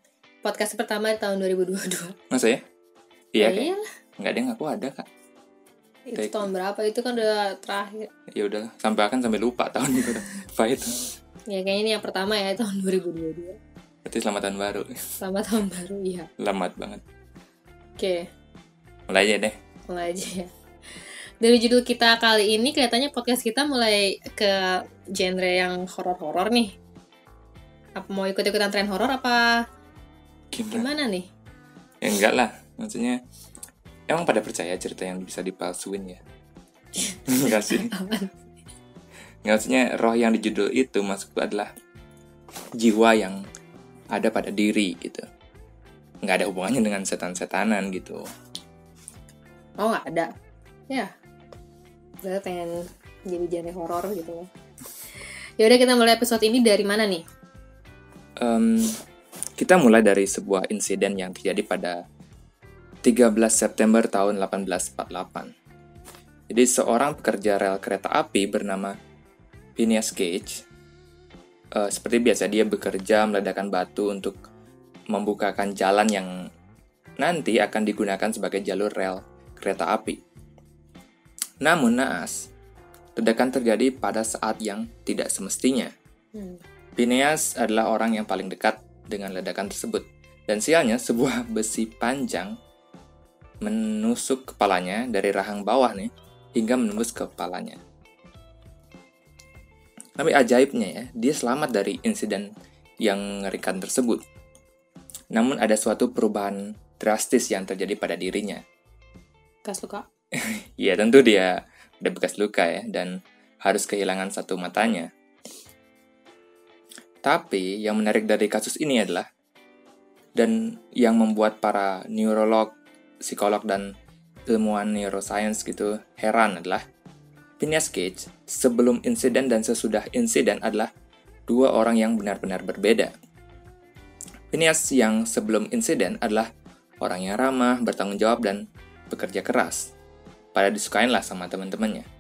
Podcast pertama di tahun 2022 Masa ya? Iya kayak iyalah, nggak ada yang aku ada kak. itu Kayak- tahun berapa? Itu kan udah terakhir Ya udah sampai akan sampai lupa tahun itu itu? Ya kayaknya ini yang pertama ya, tahun 2022 Berarti selamat tahun baru. Selamat tahun baru, iya Selamat banget. Oke, Mulai aja deh. mulai aja ya Dari judul kita kali ini kelihatannya podcast kita mulai ke genre yang horor-horor nih Apa mau ikut-ikutan tren horor apa Gimana? gimana nih? Ya enggak lah. Maksudnya emang pada percaya cerita yang bisa dipalsuin ya? enggak sih. Apaan? Nggak, maksudnya roh yang di judul itu maksudku adalah jiwa yang ada pada diri gitu. Nggak ada hubungannya dengan setan-setanan gitu. Oh nggak ada Ya Gue pengen jadi genre horor gitu loh Yaudah kita mulai episode ini dari mana nih? Em, kita mulai dari sebuah insiden yang terjadi pada 13 September tahun 1848. Jadi seorang pekerja rel kereta api bernama Phineas Gage, eh, seperti biasa dia bekerja meledakkan batu untuk membukakan jalan yang nanti akan digunakan sebagai jalur rel kereta api. Namun naas, ledakan terjadi pada saat yang tidak semestinya. Hmm. Phineas adalah orang yang paling dekat dengan ledakan tersebut. Dan sialnya, sebuah besi panjang menusuk kepalanya dari rahang bawah nih, hingga menembus kepalanya. Tapi ajaibnya ya, dia selamat dari insiden yang mengerikan tersebut. Namun ada suatu perubahan drastis yang terjadi pada dirinya. Kas luka? Ya tentu dia ada bekas luka ya dan harus kehilangan satu matanya. Tapi yang menarik dari kasus ini adalah dan yang membuat para neurolog, psikolog dan ilmuwan neuroscience gitu heran adalah Phineas Gage sebelum insiden dan sesudah insiden adalah dua orang yang benar-benar berbeda. Phineas yang sebelum insiden adalah orang yang ramah, bertanggung jawab, dan bekerja keras. Pada disukain lah sama teman-temannya.